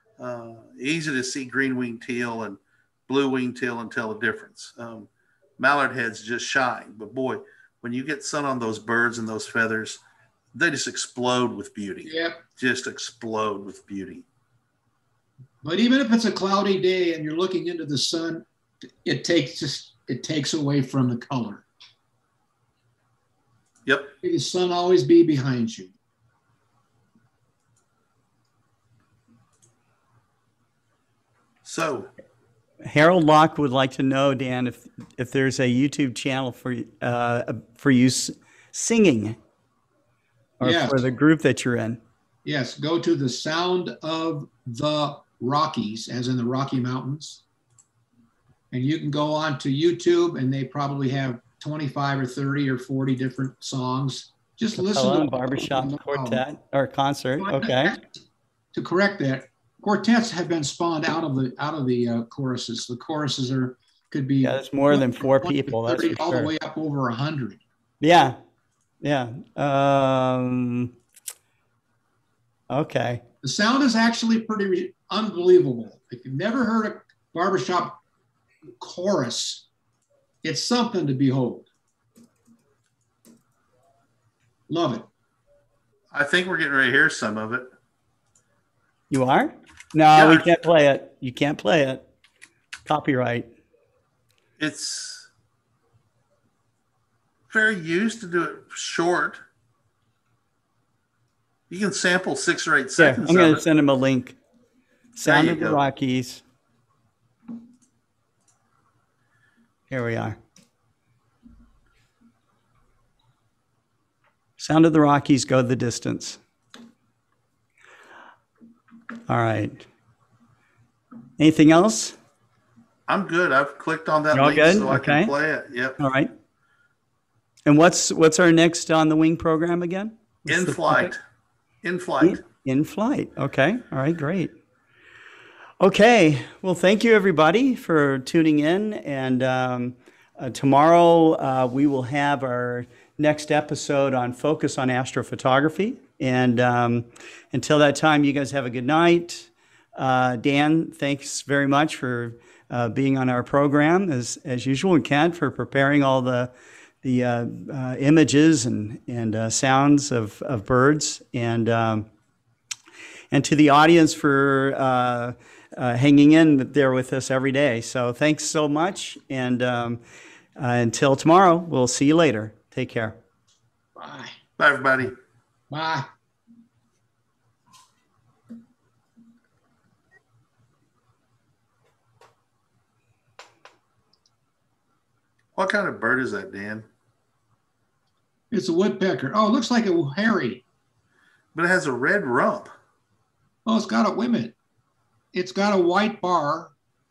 Uh, easy to see green winged teal and blue winged teal and tell the difference. Um, mallard heads just shine, but boy, when you get sun on those birds and those feathers, they just explode with beauty. Yep. Just explode with beauty. But even if it's a cloudy day and you're looking into the sun, it takes just it takes away from the color. Yep. May the sun always be behind you. So, Harold Locke would like to know, Dan, if if there's a YouTube channel for uh, for you s- singing, or Yes. for the group that you're in. Yes, go to the Sound of the Rockies, as in the Rocky Mountains. And you can go on to YouTube, and they probably have 25 or 30 or 40 different songs. Just listen to them. barbershop quartet or concert. Okay. To correct that, quartets have been spawned out of the out of the uh, choruses. The choruses are could be Yeah, there's more than four 20, people. That's 30, for all the way up over a 100. Yeah. Yeah. Um, okay. The sound is actually pretty re- unbelievable. If you've never heard a barbershop chorus, it's something to behold. Love it. I think we're getting ready to hear some of it. You are? No, Yeah. we can't play it. You can't play it. Copyright. It's very used to do it short. You can sample six or eight seconds. Yeah, I'm going to send him a link. Sound you of the go. Rockies. Here we are. Sound of the Rockies, go the distance. All right. Anything else? I'm good. I've clicked on that link good? so I Okay. can play it. Yep. All right. And what's what's our next on the wing program again? What's In flight. In flight. In, in flight. Okay. All right. Great. Okay. Well, thank you everybody for tuning in. And um, uh, tomorrow uh, we will have our next episode on focus on astrophotography. And um, until that time, you guys have a good night. Uh, Dan, thanks very much for uh, being on our program as as usual, and Kent for preparing all the the uh, uh, images and and sounds of, of birds, and um, and to the audience for uh, hanging in there with us every day. So thanks so much, and um, uh, until tomorrow, we'll see you later. Take care. Bye. Bye, everybody. Bye. What kind of bird is that, Dan? It's a woodpecker. Oh, it looks like a hairy. But it has a red rump. Oh, it's got a wait a minute. It's got a white bar